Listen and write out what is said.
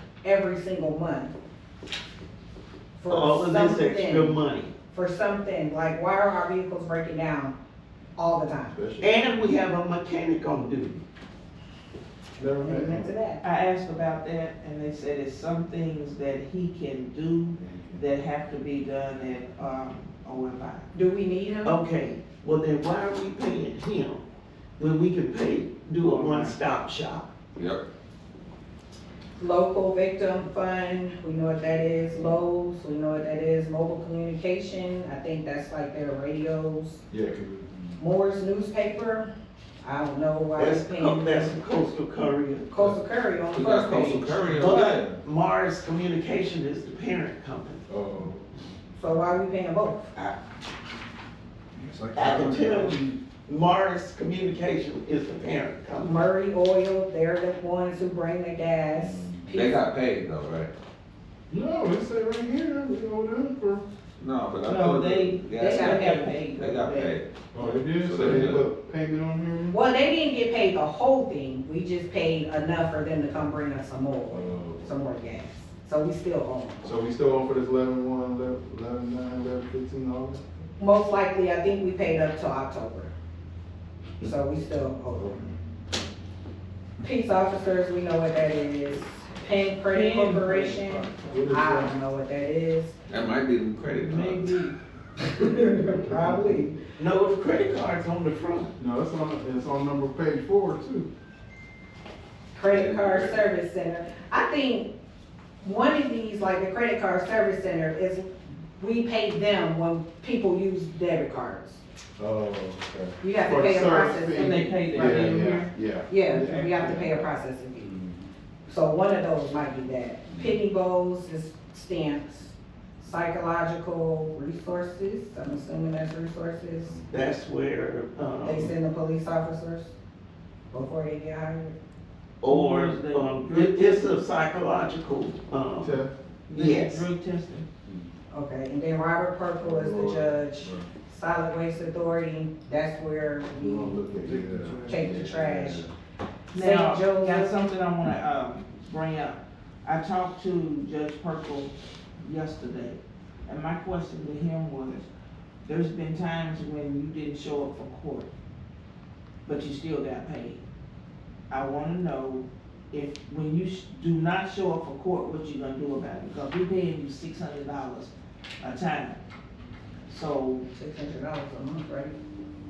every single month. For for all of this extra something- money. For something, like why are our vehicles breaking down all the time? Especially And we have a mechanic on duty. never Amen to met. that. I asked about that and they said it's some things that he can do that have to be done at, um, OMI. Do we need Oh. him? Okay, well then why are we paying him when we can pay, do a one-stop shop? Yep, Local Victim Fund, we know what that is, Lowe's, we know what that is, Mobile Communication, I think that's like their radios. Yeah, Moore's Newspaper, I don't know why That's, it's co- paying. that's Coastal Courier. Coastal Curry on we the got first Coastal page. Courier. But Mars Communication is the parent company. oh. So why are we paying both? I can tell you, Mars Communication is the parent company. Murray Oil, they're the ones who bring the gas. They got paid though, right? No, it say right here, we owe them for. No, but I. No, thought they, that- they yeah, got paid. paid. They got paid. Oh, it did So say, they- look, payment on here. Well, they didn't get paid the whole thing, we just paid enough for them to come bring us some more, Oh. some more gas. So we still owe them. So we still on for this eleven one, eleven, eleven nine, eleven fifteen, all that? Most likely, I think we paid up till October. So we still owe them. Peace officers, we know what that is. Penn Credit Penn. Corporation, What is I that? don't know what that is. That might be the credit card. Maybe, Probably. No, the credit card's on the front. No, it's on, it's on number page four too. Credit Card Service Center. I think one of these, like the Credit Card Service Center, is we pay them when people use debit cards. Oh, okay. You have to For the pay a service processing. And they fee. paid Yeah, it. yeah, yeah. Yeah, we have to pay a processing fee. Mm. So one of those might be that. Penny bowls is stamps, psychological resources, I'm assuming that's resources. That's where, They um, send the police officers before they get hired. or, um, it- it's a psychological, um, Test. yes. Drug testing. Okay, and then Robert Purple is the judge. Solid Waste Authority, that's where You we, wanna look at it, yeah. Take the trash. St. Now, got Joseph. something I wanna, um, bring up. I talked to Judge Purple yesterday, and my question to him was, there's been times when you didn't show up for court, but you still got paid. I wanna know if, when you sh- do not show up for court, what you gonna do about it? Because we paying you six hundred dollars a time. So, six hundred dollars a month, right?